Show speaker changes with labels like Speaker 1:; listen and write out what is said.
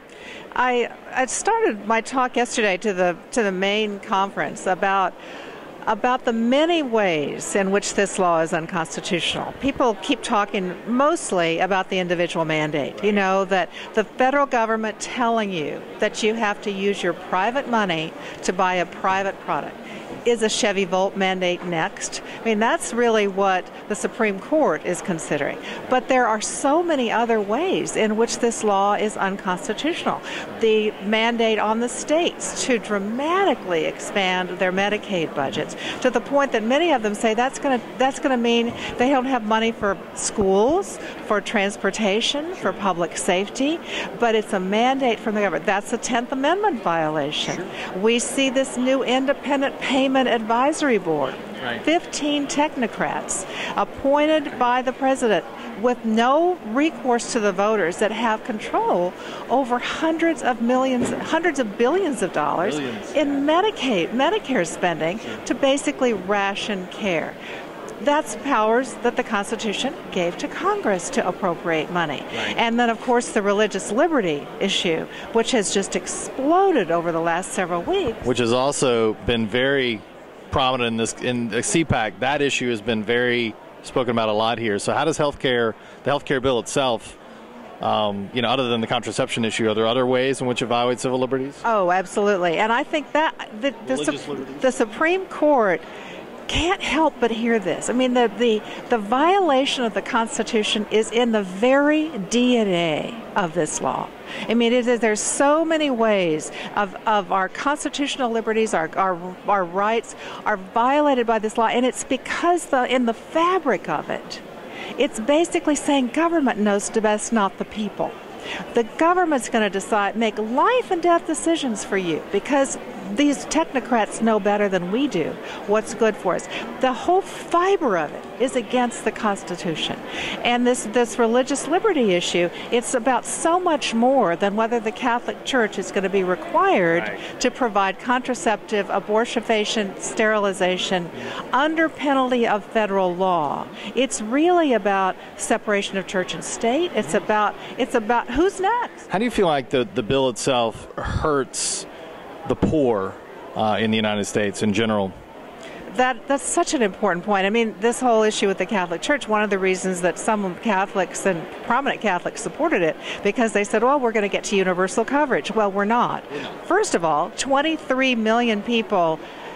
Speaker 1: I, I started my talk yesterday to the to the main conference about about the many ways in which this law is unconstitutional. People keep talking mostly about the individual mandate. You know, that the federal government telling you that you have to use your private money to buy a private product is a Chevy Volt mandate next? I mean, that's really what the Supreme Court is considering. But there are so many other ways in which this law is unconstitutional. The mandate on the states to dramatically expand their Medicaid budgets to the point that many of them say that's going to that's going to mean they don't have money for schools, for transportation, for public safety, but it's a mandate from the government. That's a 10th Amendment violation. We see this new independent payment Payment Advisory Board. Right. 15 technocrats appointed by the president with no recourse to the voters that have control over hundreds of millions, hundreds of billions of dollars billions. in Medicaid, Medicare spending to basically ration care that's powers that the Constitution gave to Congress to appropriate money. Right. And then, of course, the religious liberty issue, which has just exploded over the last several weeks.
Speaker 2: Which has also been very prominent in this in the CPAC. That issue has been very spoken about a lot here. So, how does healthcare, the healthcare bill itself, um, you know, other than the contraception issue, are there other ways in which it violates civil liberties?
Speaker 1: Oh, absolutely. And I think that the, the, the Supreme Court can't help but hear this. I mean, the, the, the violation of the Constitution is in the very DNA of this law. I mean, it is, there's so many ways of, of our constitutional liberties, our, our, our rights are violated by this law, and it's because the, in the fabric of it, it's basically saying government knows best, not the people. The government's going to decide, make life and death decisions for you because these technocrats know better than we do what's good for us. The whole fiber of it is against the Constitution. And this, this religious liberty issue, it's about so much more than whether the Catholic Church is going to be required right. to provide contraceptive, abortifacient, sterilization under penalty of federal law. It's really about separation of church and state. It's mm-hmm. about it's about who's next.
Speaker 2: How do you feel like the, the bill itself hurts the poor uh, in the United States in general?
Speaker 1: That that's such an important point. I mean, this whole issue with the Catholic Church. One of the reasons that some Catholics and prominent Catholics supported it because they said, "Well, we're going to get to universal coverage." Well, we're not. First of all, 23 million people